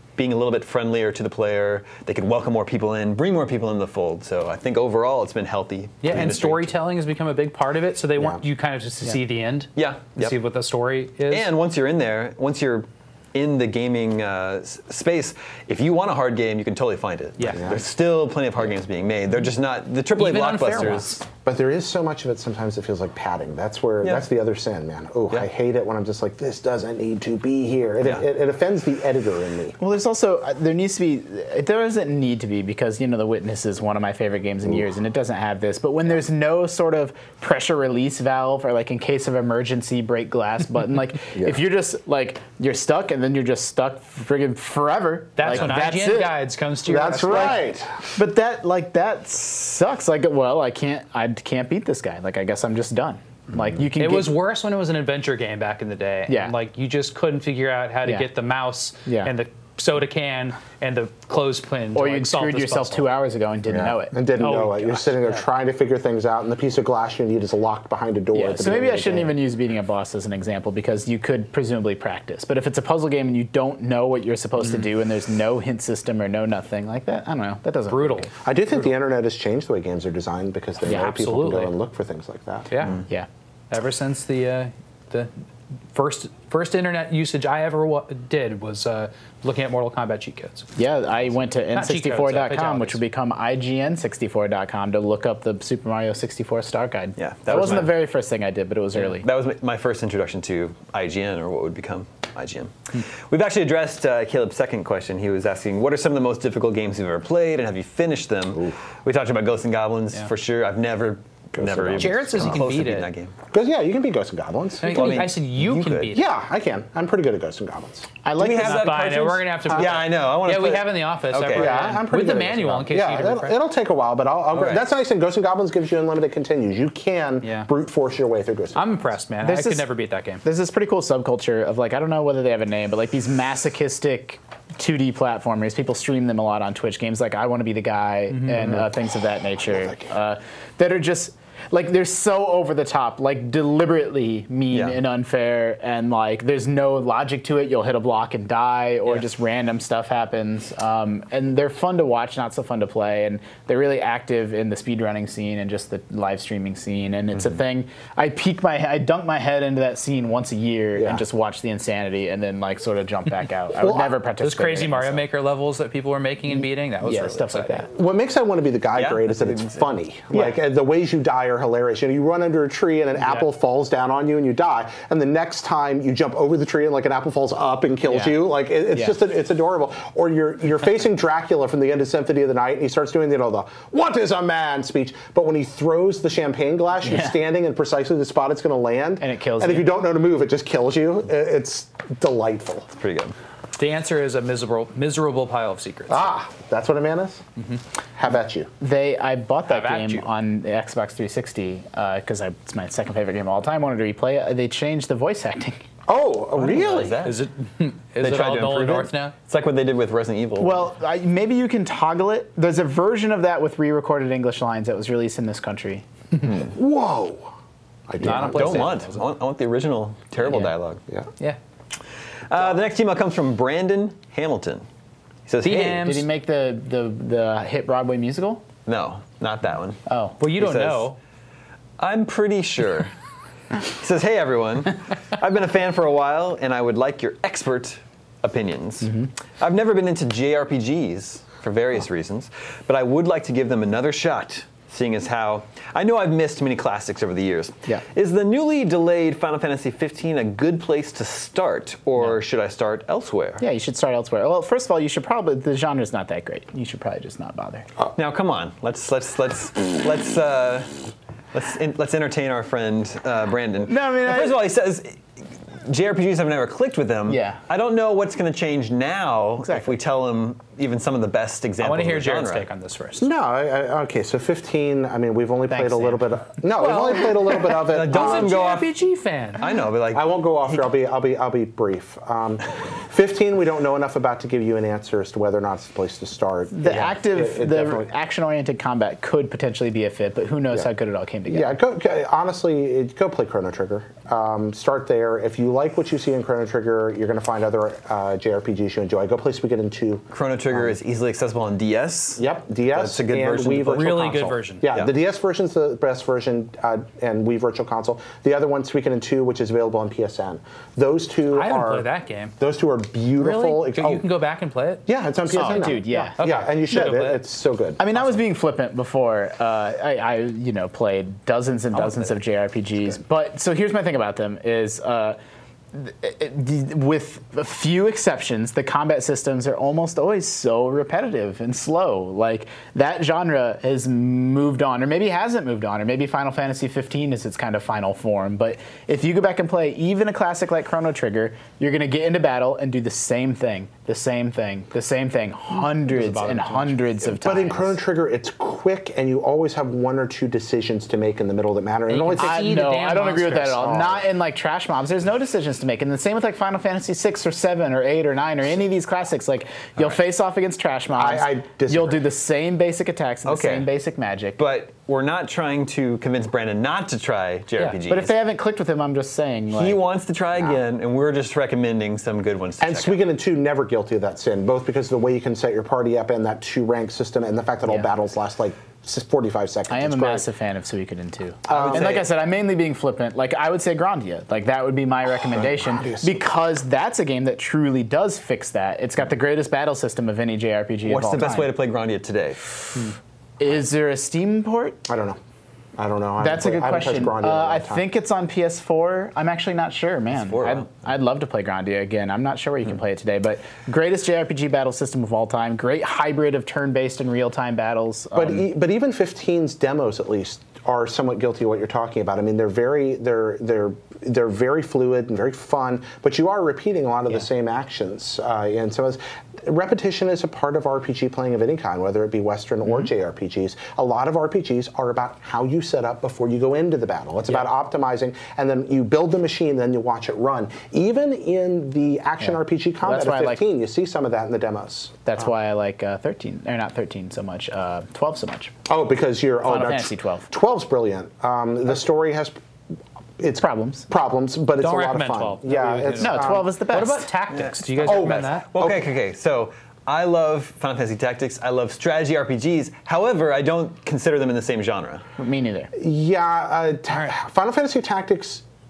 being a little bit friendlier to the player, they could welcome more people in, bring more people into the fold. So I think overall it's been healthy. Yeah, for the and industry. storytelling has become a big part of it. So they want Yeah. you kind of just to see the end. Yeah, To yep. see what the story is. And once you're in there, once you're in the gaming uh, s- space, if you want a hard game, you can totally find it. Yeah. There's still plenty of hard games being made. They're just not the AAA Even unfair blockbusters. ones. But there is so much of it. Sometimes it feels like padding. That's where Yeah. that's the other sin, man. Oh, Yeah. I hate it when I'm just like, this doesn't need to be here. It, Yeah. it, it offends the editor in me. Well, there's also uh, there needs to be there doesn't need to be because you know The Witness is one of my favorite games in years, and it doesn't have this. But when there's no sort of pressure release valve or like in case of emergency break glass button, like if you're just like you're stuck and then you're just stuck friggin' forever. That's like, when that's IGN it. Guides comes to your That's rescue. right. But that like that sucks. Like well, I can't I can't beat this guy. Like I guess I'm just done. Like you can. It get- was worse when it was an adventure game back in the day. Yeah. And, like you just couldn't figure out how to Yeah. get the mouse Yeah. and the soda can and the clothespin. Or to, you like, solve screwed this yourself puzzle. two hours ago and didn't know it. And didn't Oh, know it. You're gosh, sitting there trying to figure things out, and the piece of glass you need is locked behind a door. Yeah, at the so maybe beginning I of the shouldn't game. even use beating a boss as an example because you could presumably practice. But if it's a puzzle game and you don't know what you're supposed to do and there's no hint system or no nothing like that, I don't know. That doesn't Brutal. I do think the internet has changed the way games are designed because they Yeah, know people can absolutely. Mm. go and look for things like that. Yeah. Yeah. Ever since the uh, the first first internet usage I ever wa- did was uh, looking at Mortal Kombat cheat codes. Yeah, I went to cheat codes, uh, n64.com, which fatalities. would become IGN64.com, to look up the Super Mario 64 Star Guide. Yeah, that that, was wasn't mine. the very first thing I did, but it was early. That was my- my first introduction to IGN, or what would become IGN. We've actually addressed uh, Caleb's second question. He was asking, "What are some of the most difficult games you've ever played, and have you finished them?" We talked about Ghosts and Goblins for sure. I've never, never. and even Jared says you can close to beat beating it. That game. Because yeah, you can beat Ghosts and Goblins. I, Well, I mean, I said you, you can could. beat it. Yeah, I can. I'm pretty good at Ghosts and Goblins. I like we the have fact- that Fine, cartridge? we're gonna have to. Yeah, I know. I want to. Yeah, we have in the office. I Okay. brought it Yeah, in. I'm pretty with the good at Ghosts and manual in case Goblins. you need yeah, to it'll, refresh. it'll take a while, but I'll. I'll right. That's nice. And Ghosts and Goblins gives you unlimited continues. You can Yeah. brute force your way through Ghosts. and I'm impressed, man. There's I could this- never beat that game. There's this pretty cool subculture of like I don't know whether they have a name, but like these masochistic 2D platformers. People stream them a lot on Twitch. Games like I Want to Be the Guy and uh, things of that nature Mm-hmm. that game. uh, that are just like they're so over the top, like deliberately mean Yeah. and unfair, and like there's no logic to it. You'll hit a block and die, or Yeah. just random stuff happens. Um, and they're fun to watch, not so fun to play. And they're really active in the speedrunning scene and just the live streaming scene. And it's a thing. I peek my, he- I dunk my head into that scene once a year Yeah. and just watch the insanity, and then like sort of jump back out. I would Well, I- never participate. Those crazy in it, Mario so. Maker levels that people were making and beating. That was Yeah, really stuff like exciting. that. What makes I want to be the guy Yeah, great is that that's it's amazing. funny. Yeah. Like uh, the ways you die are hilarious. You know, you run under a tree and an apple falls down on you and you die, and the next time you jump over the tree and like an apple falls up and kills Yeah. you. Like it, it's Yeah. just a, it's adorable. Or you're you're facing Dracula from the end of Symphony of the Night and he starts doing you know the "What is a man?" speech, but when he throws the champagne glass, you're Yeah. standing in precisely the spot it's going to land, And it kills And if you. you don't know to move, it just kills you. I- It's delightful. Pretty good. The answer is a miserable, miserable pile of secrets. Ah, that's what a man is. Mm-hmm. How about you? They, I bought that Have at you. game on the Xbox 360 because I it's my second favorite game of all time. Wanted to replay it. They changed the voice acting. Oh, What really? is that? Is it? Is it all improve Nolan it? North now? It's like what they did with Resident Evil. Well, I, maybe you can toggle it. There's a version of that with re-recorded English lines that was released in this country. Whoa. I do Not a don't PlayStation. want. I want. I want the original terrible Yeah. dialogue. Yeah. Yeah. Uh, the next email comes from Brandon Hamilton. He says, The "Hey, Hams. Did he make the the, the hit Broadway musical? no, not that one. Oh, Well, you don't says- know. I'm pretty sure. he says, Hey everyone, I've been a fan for a while and I would like your expert opinions. I've never been into JRPGs for various reasons, but I would like to give them another shot, seeing as how I know I've missed many classics over the years. Yeah. Is the newly delayed Final Fantasy 15 a good place to start, or should I start elsewhere? yeah, you should start elsewhere. Well, first of all, you should probably the genre's not that great. You should probably just not bother. Uh, Now, come on. Let's let's let's let's uh, let's in, let's entertain our friend uh, Brandon. No, I mean, Now, I- first of all, he says JRPGs have never clicked with them. Yeah. I don't know what's going to change now if Exactly. we tell him even some of the best examples. I want to hear of the Jared's genre. take on this first. No, I, I, okay, so 15, I mean, we've only played Thanks, a little Sam. bit of, no, we've only played a little bit of it. don't Um, him go off- RPG fan. I know, but like I won't go off here. I'll be, I'll be, I'll be brief. Um, 15, we don't know enough about to give you an answer as to whether or not it's the place to start. The Yeah, active, it- it the definitely- action-oriented combat could potentially be a fit, but who knows Yeah. how good it all came together. Yeah, go, go- honestly, it- go play Chrono Trigger. Um, start there. If you like what you see in Chrono Trigger, you're going to find other uh, JRPGs you enjoy. Go play Suikoden 2. Chrono Trigger is easily accessible on DS. Yep, DS. That's a good and version to Wii play. Virtual Really good Console. version. Yeah, Yeah. the DS version's the best version, uh, and Wii Virtual Console. The other one's Suikoden 2, which is available on PSN. Those two I haven't are played that game. Those two are beautiful. Really? Ex- You oh, can go back and play it. yeah, it's on PSN. now. Solitude, yeah. yeah, Okay. and you should. Go play It- it. it's so good. I mean, I was being flippant before. Uh, I, I, you know, played dozens and dozens of JRPGs. But so here's my thing about them is. Uh, th- it- th- with a few exceptions, the combat systems are almost always so repetitive and slow. Like that genre has moved on, or maybe hasn't moved on, or maybe Final Fantasy 15 is its kind of final form. But if you go back and play even a classic like Chrono Trigger, you're going to get into battle and do the same thing, the same thing, the same thing, hundreds bother and me too much. hundreds of times. But in Chrono Trigger, it's quick, and you always have one or two decisions to make in the middle that matter. And it you only can takes see I, the no, damn I don't agree with that at monsters. all. Oh. Not in like trash mobs. There's no decisions to make, and the same with like Final Fantasy six or seven or eight or nine or any of these classics. Like you'll face off against trash mobs. I disagree. You'll do the same basic attacks and Okay. the same basic magic. But we're not trying to convince Brandon not to try JRPGs. but if they haven't clicked with him, I'm just saying. Like, he wants to try again, and we're just recommending some good ones. To And check out. Suikoden 2, never guilty of that sin, both because of the way you can set your party up and that two rank system and the fact that all Yeah. battles last like like s- 45 seconds. I am It's a great. massive fan of Suikoden 2. would and like say- I said, I'm mainly being flippant. Like I would say Grandia. Like that would be my recommendation Grandia's- because that's a game that truly does fix that. It's got the greatest battle system of any JRPG of What's all the best time. way to play Grandia today? Is there a Steam port? I don't know. I don't know. I That's a haven't good played- I haven't touched question. Grandia in a Uh, long I time. think it's on PS4. I'm actually not sure, man. PS4, I'd, wow. I'd love to play Grandia again. I'm not sure where you can Hmm. play it today, but greatest JRPG battle system of all time. Great hybrid of turn-based and real-time battles. Um, But, e- but even 15's demos, at least, are somewhat guilty of what you're talking about. I mean, they're very they're they're they're very fluid and very fun, but you are repeating a lot of the same actions. Uh, and so, it's, repetition is a part of RPG playing of any kind, whether it be Western Mm-hmm. or JRPGs. A lot of RPGs are about how you set up before you go into the battle. It's about optimizing, and then you build the machine, then you watch it run. Even in the action Yeah. RPG Well, that's combat why I of like- 15, you see some of that in the demos. That's why I like uh, 13, or not 13 so much, uh, 12 so much. Oh, because you're oh, Final no, Fantasy 12. 12's brilliant. Um, the story has its Problems. Problems, but it's Don't a lot of recommend fun. 12. Yeah, No, it's, No, um, 12 is the best. What about tactics? Do you guys Oh, recommend best. that? Well, okay, okay, okay. So I love Final Fantasy Tactics. I love strategy RPGs. However, I don't consider them in the same genre. Me neither. Yeah, uh, ta- Final Fantasy Tactics